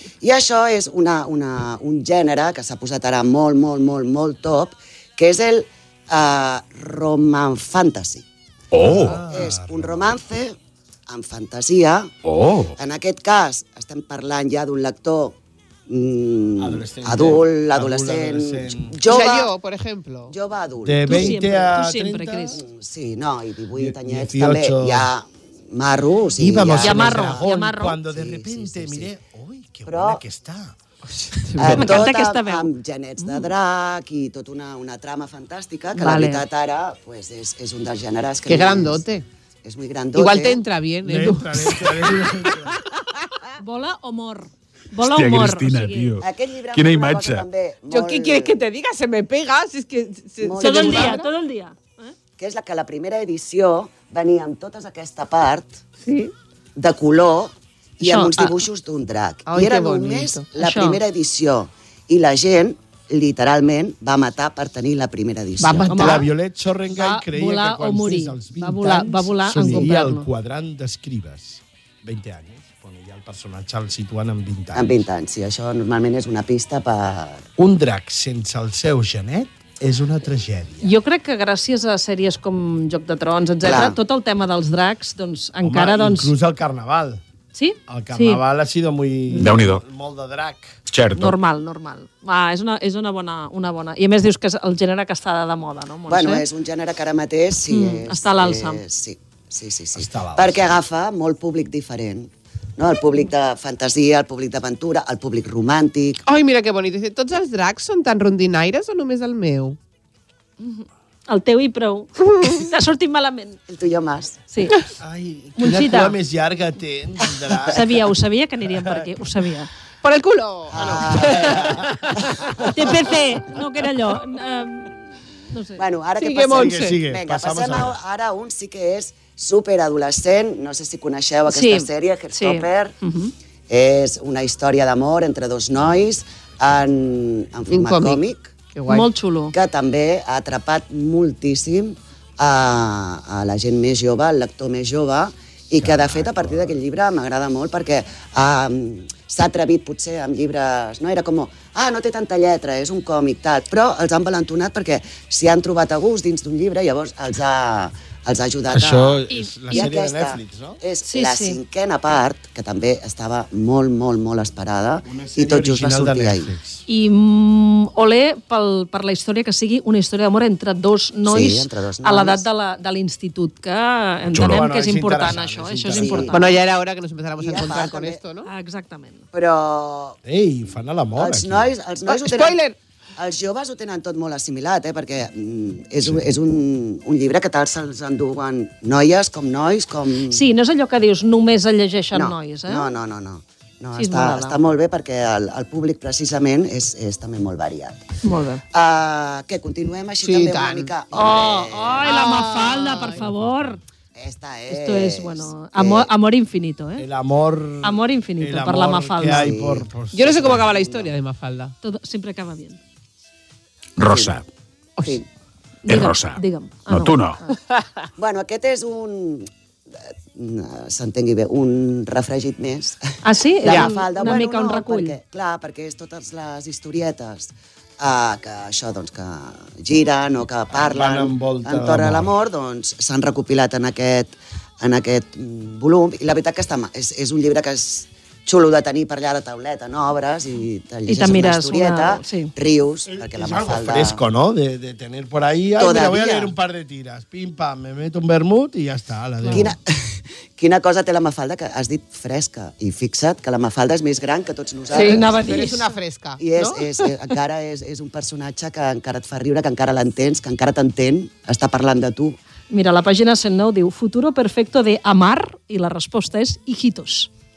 I això és una, una, un gènere que s'ha posat ara molt, molt, molt, molt top, que és el uh, roman fantasy. Oh! és un romance amb fantasia. Oh! En aquest cas, estem parlant ja d'un lector mm, Adolescente. adult, adolescent, Adult, adolescent. O jove, sea, yo, por ejemplo. jove adult. De Tu 20 sempre, a tu sempre, 30. Cris. Sí, no, i 18 anyets 18. també. Ja marro, o sigui, Íbamos ja... a amarro, Dragón y amarro. cuando de Sí, repente sí, sí, sí. miré, uy, qué Pero- buena que está. eh, M'encanta tot aquesta amb, veu. amb genets de drac i tota una, una trama fantàstica que Vale. la veritat ara pues, és, és un dels gèneres que... Qué més- grandote. És muy grandote. Igual te entra bien, Le ¿eh? entra, le entra, le entra. Vola o mor. Vola Hòstia, o mor. Cristina, o sigui, tio. Aquest llibre... Quina fa una cosa imatge. També, molt... Yo, ¿qué quieres que te diga? Se me pega, si es que... se- Molt se Tot el desmadra. dia, tot el dia. Eh? que és la que la primera edició venia amb tota aquesta part Sí. de color i Això, amb uns ah. dibuixos d'un drac. Ai, I era que bonito. només la Això. primera edició. I la gent, literalment, va matar per tenir la primera edició. Va matar. La Violet Sorrengai Va creia volar que quan o morir. fes els 20 Va volar- anys va volar en s'uniria al comprar-lo. quadrant d'escribes. 20 anys, quan ja el personatge el situen en 20 anys. En 20 anys, sí. Això normalment és una pista per... Un drac sense el seu genet és una tragèdia. Jo crec que gràcies a sèries com Joc de Trons, etc, Clar. tot el tema dels dracs, doncs, encara, Home, doncs... Inclús el carnaval. Sí? El carnaval ha sido muy... Déu-n'hi-do. Molt de drac. Certo. Normal, normal. Ah, és una, és una, bona, una bona... I a més dius que és el gènere que està de moda, no, Montse? Bueno, és un gènere que ara mateix sí, Mm, és, està a l'alça. eh, Sí, sí, sí. sí. Està a l'alça. Perquè agafa molt públic diferent. No? El públic de fantasia, el públic d'aventura, el públic romàntic... Ai, mira que bonic. Dice, tots els dracs són tan rondinaires o només el meu? El teu i prou. T'ha sortit malament. El tuyo más. Sí. Ai, quina Montsita. cua més llarga tens, drac. Sabia, ho sabia que aniríem per aquí, ho sabia. Por el culo! Ah, TPC, no que era allò. Eh, no sé. Bueno, ara Sigue, què passem? Montse. Sigue, sigue. Vinga, Passamos passem a, ahora. ara a un sí que és superadolescent. No sé si coneixeu aquesta Sí, sèrie, sí. Heartstopper. Mhm. És una història d'amor entre dos nois en, en format còmic. còmic. Que guai. Molt xulo. Que també ha atrapat moltíssim a, a la gent més jove, al lector més jove, i que, de fet, a partir d'aquest llibre m'agrada molt perquè um, s'ha atrevit, potser, amb llibres... No era com, ah, no té tanta lletra, és un còmic, tal. Però els han valentonat perquè s'hi han trobat a gust dins d'un llibre, llavors els ha, els ha ajudat a... Això és la I sèrie de aquesta Netflix, no? És Sí, la sí. cinquena part, que també estava molt, molt, molt esperada, i tot just va original de sortir ahir. I mm, olé pel, per la història que sigui una història d'amor entre dos nois, Sí, entre dos a nois. l'edat de la- de l'institut, que entenem Bueno, que és és important interessant, això, és això és interessant. important. Bueno, ya era hora que nos empezáramos a encontrar aparte con esto, ¿no? Exactament. Però Ei, fan a l'amor, els aquí. nois, els nois Oh, ho tenen... Spoiler! Els joves ho tenen tot molt assimilat, eh? perquè mm, és, un, és un, un llibre que tal se'ls enduen noies com nois, com... Sí, no és allò que dius, només el llegeixen No, nois, eh? no, no, no, no. No, Sí, és està, molt està molt bé perquè el, el públic precisament és, és també molt variat. Molt bé. Uh, que continuem així Sí, també tant. una mica... Oh, ai, Ah. la Mafalda, per favor. Eh, Esta es... Esto es, bueno, amor, amor infinito, eh? El amor... Amor infinito, el per la amor Mafalda. que hay por- por- Yo no sé cómo acaba la historia de Mafalda. Todo, siempre acaba bien. Rosa. És rosa. Digue'm. No, tu no. Ah. Bueno, aquest és un... eh, S'entengui bé, un refregit més. Ah, sí? La Ja. Mafalda. Una mica un no, recull. Perquè, clar, perquè és totes les historietes eh, que això, doncs, que giren o que parlen en volta entorn de a l'amor, doncs s'han recopilat en aquest, en aquest mm, volum. I la veritat que està, ma- és, és un llibre que és xulo de tenir per allà a la tauleta, no? Obres i te I llegeixes te una mires historieta, una... Sí. rius, perquè la Es algo Mafalda... fresco, ¿no? De, de tener por ahí. Ay, mira, voy a Todavía. leer un par de tiras. Pim, pam, me meto un vermut y ya está. La dejo. Quina, quina cosa té la Mafalda que has dit fresca. I fixa't que la Mafalda és més gran que tots nosaltres. Pero es una fresca. I és, ¿no? és, és, encara és, és un personatge que encara et fa riure, que encara l'entens, que encara t'entén, està parlant de tu. Mira, la pàgina 109 diu futuro perfecto de amar i la resposta és hijitos.